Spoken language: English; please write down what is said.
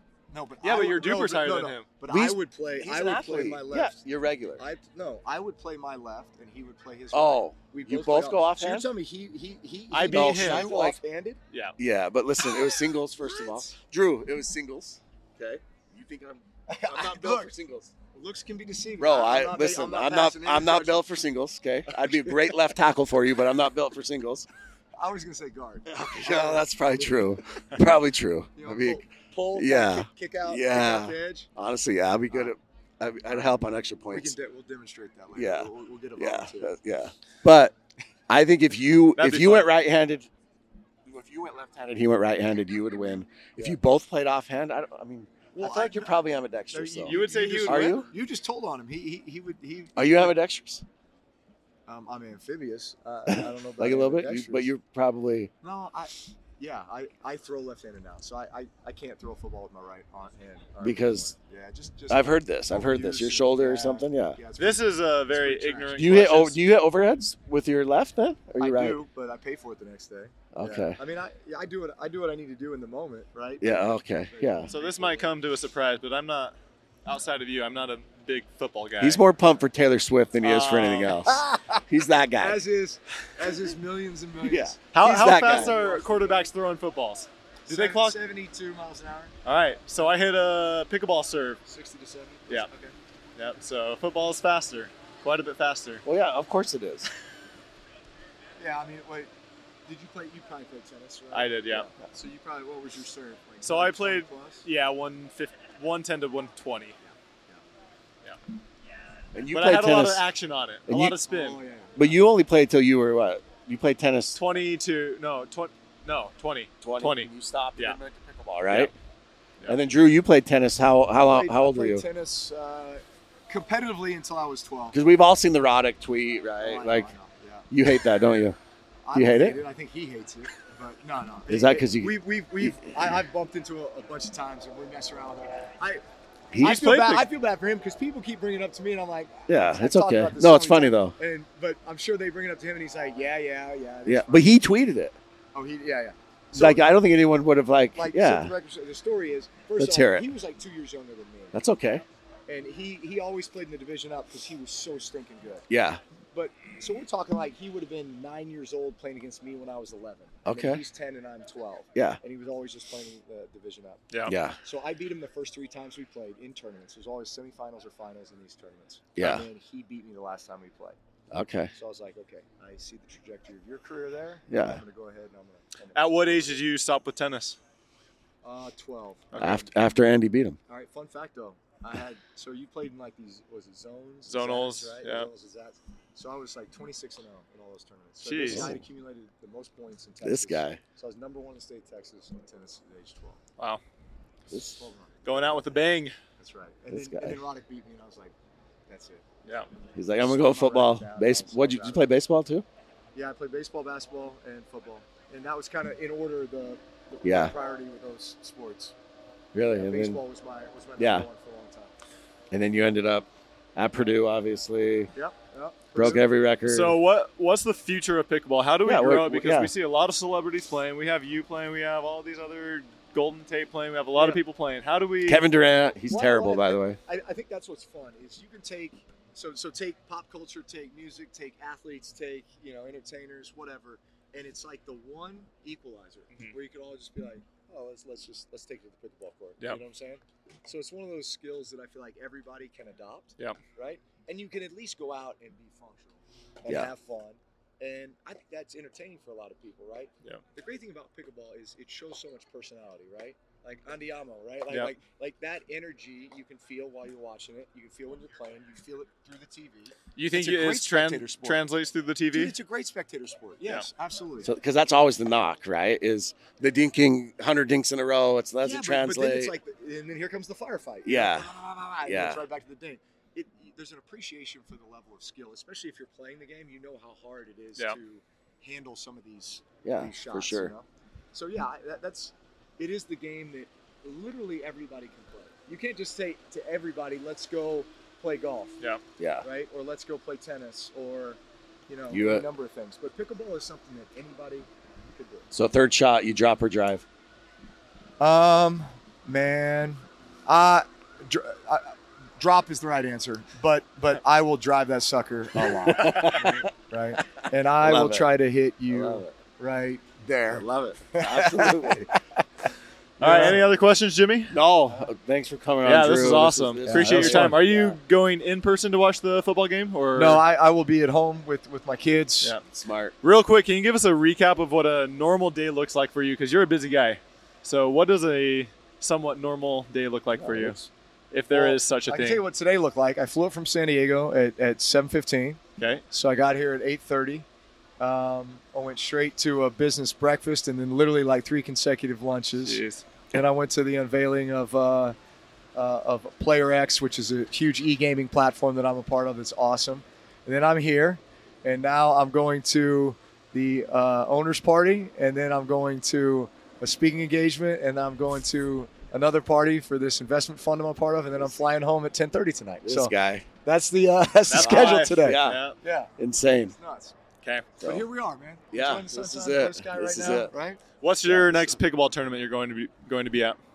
No, but Yeah, I but would- you're no, duper's but- higher no, than no. him. But He's- I would play. He's I an would athlete. play my left. Yeah, you're regular. I no, I would play my left, and he would play his. right. Oh, we you both play go off- So offhand? You're telling me he he he. I he beat beat him. you I feel like- offhanded. Yeah. yeah, but listen, it was singles first of all. What? Drew, it was singles. Okay, you think I'm I'm not built for Look, singles, looks can be deceiving. bro. I'm I not- listen. I'm not. passing any I'm not instructions. built for singles. Okay, I'd be a great left tackle for you, but I'm not built for singles. I was gonna say guard. Yeah, that's probably true. Probably true. You know, I'd be, pull, pull, yeah. kick, kick out, Yeah. kick out the edge. honestly, yeah, I'd be good at. I'd, I'd help on extra We points. can de- we'll demonstrate that later. Yeah. we'll, we'll get a Yeah, volunteer. that- yeah. But I think if you That'd if be you fun. went right-handed, if you went left-handed, he went right-handed, you would win. If you both played offhand, I, don't, I mean, Well, I feel like I- you're probably ambidextrous. No, though. You would say he just- would Are win? you? You just told on him. He he, he would he. Are Oh, you ambidextrous? Um, I'm amphibious. Uh, I don't know about like a little bit, you, ambidextrous. but you're probably No, I. Yeah, I, I throw left-handed now, so I, I, I can't throw a football with my right on hand or Because- anymore. yeah, just, just I've heard this. I've heard Overuse this. Your and shoulder or bad. something, yeah. it's This is a very pretty trash. ignorant. Do you hit oh, question. do you hit overheads with your left then? Or I you right? do, but I pay for it the next day. Yeah. Okay. I mean, I yeah, I do what I do what I need to do in the moment, right? Yeah. okay. But- Yeah. So this might come to a surprise, but I'm not outside of you. I'm not a big football guy. He's more pumped for Taylor Swift than he is for anything Um, else. He's that guy. As is, as is millions and millions. Yeah. how he's how that fast guy. are quarterbacks throwing footballs? Do they Seven- clock? Seventy-two miles an hour, All right. So I hit a pickleball serve. sixty to seventy. Yeah. Okay. Yep. So football is faster, quite a bit faster. Well, yeah, of course it is. Yeah, I mean, wait. Did you play? You probably played tennis, right? I did, yeah. So you probably what was your serve? Like So I 120 played- plus? Yeah, one fif- 110 to one twenty. And you But I played had a lot tennis, of action on it, a And lot you- of spin. Oh yeah. but you only played till you were what? You played tennis 20 to no, tw- no, 20. 20. 20. You stopped. Yeah. and went to pickleball, right? Yeah. And then Drew, you played tennis. How how Played- Uh, how old I were played you? Tennis uh, competitively until I was twelve. Because we've all seen the Roddick tweet, Oh, I right? know, like I know, yeah. you hate that, don't you? I Do you don't hate it? I think he hates it. But no, no. Is It- that it- 'cause you- We we we I, I've bumped into a, a bunch of times and we mess around with it. I He's I just feel played bad. pick- I feel bad for him because people keep bringing it up to me and I'm like, yeah, I've it's talked okay. about this No, so it's many funny though. and but I'm sure they bring it up to him and he's like, yeah, yeah, yeah. that's Yeah, fine." but he tweeted it. oh, he yeah, yeah. like I don't think anyone would have like, like yeah. yeah. the, record, the story is first Let's off, hear it. he was like two years younger than me, That's okay. and he he always played in the division up because he was so stinking good. Yeah. But so we're talking like he would have been nine years old playing against me when I was eleven. And Okay. he's ten and I'm twelve, Yeah. and he was always just playing the division up. Yeah. Yeah. So I beat him the first three times we played in tournaments. It was always semifinals or finals in these tournaments. Yeah. And then he beat me the last time we played. Okay. So I was like, okay, I see the trajectory of your career there. Yeah. I'm gonna go ahead and I'm gonna. At what age did you stop with tennis? uh, twelve. Okay. After after Andy beat him. All right, fun fact though, I had so you played in like these was it zones, Zonals, zats, right? yeah. Zonals, zats. So I was like 26 and 0 in all those tournaments. So this Jeez. guy accumulated the most points in Texas. This guy. So I was number one in the state of Texas in tennis at age 12. Wow. This- 12 and under. Going out with a bang. That's right. And This then, guy. and then Roddick beat me, and I was like, that's it. Yeah. He's like, I'm gonna go football. uh, Base. What you, did you play baseball too? Yeah, I played baseball, basketball, and football, and that was kind of in order the, the Yeah. priority with those sports. Really? Yeah, And then baseball was my was my number Yeah. one for a long time. and then you ended up at Purdue, obviously. Yep. yep. Broke every record. So what what's the future of pickleball? How do we Yeah, we're- grow it? Because yeah. we see a lot of celebrities playing. We have you playing. We have all these other Golden Tate playing. We have a lot of Yeah. people playing. How do we? Kevin Durant, he's Well, terrible, I- by the way. I, I think that's what's fun is you can take so so take pop culture, take music, take athletes, take you know entertainers, whatever, and it's like the one equalizer Mhm. where you can all just be like, oh, let's let's just let's take it to the pickleball court. Yep. You know what I'm saying? So it's one of those skills that I feel like everybody can adopt. Yep. Right, and you can at least go out and be functional and Yeah. have fun. And I think that's entertaining for a lot of people, right? Yeah. The great thing about pickleball is it shows so much personality, right? Like Andiamo, right? Like, Yeah. like like that energy you can feel while you're watching it. You can feel when you're playing. You feel it through the TV. you think It's a it is great tran- spectator sport. translates through the Dude, TV? it's a great spectator sport. Yes, absolutely. So because that's always the knock, right? Is the dinking hundred dinks in a row? It's that's yeah, but- a but, then translate. it's like, and then here comes the firefight. Yeah. yeah. Yeah. right back to the thing. It, there's an appreciation for the level of skill, especially if you're playing the game. You know how hard it is Yeah. to handle some of these yeah, these shots, for You sure. know? So yeah, I- that, that's it is the game that literally everybody can play. You can't just say to everybody, "Let's go play golf," Yeah, right? Or "Let's go play tennis," or you know, You, uh, a number of things. But pickleball is something that anybody could do. So third shot, you drop or drive. Um, man, uh, dr- uh, drop is the right answer, but but I will drive that sucker a lot, right? And I Love will it. try to hit I you love it. right I there. love it. Absolutely. All right. Yeah. Any other questions, Jimmy? no, thanks for coming on. yeah, this Drew. is awesome. this- Appreciate this your is time. fun. Are you Yeah. going in person to watch the football game or No, I, I will be at home with with my kids. Yeah. smart? Real quick, can you give us a recap of what a normal day looks like for you? Because you're a busy guy. So, what does a somewhat normal day look like for you, if there is Well, such a I can thing? tell you what today looked like. I flew up from San Diego at, at 7:15, okay. so I got here at 8:30. Um, I went straight to a business breakfast and then literally like three consecutive lunches. Jeez. and I went to the unveiling of uh, uh, of Player X, which is a huge e-gaming platform that I'm a part of. It's awesome. And then I'm here, and now I'm going to the uh, owner's party, and then I'm going to a speaking engagement, and I'm going to another party for this investment fund I'm a part of, and then I'm flying home at 10:30 tonight. This so guy, that's the uh, that's the That's schedule life. today. Yeah. Yeah, insane. it's nuts. Okay. So, But here we are, man. Yeah, Enjoying the this sunshine is and blue it. sky This right is now, it. Right. What's your Yeah, next pickleball tournament you're going to be going to be at?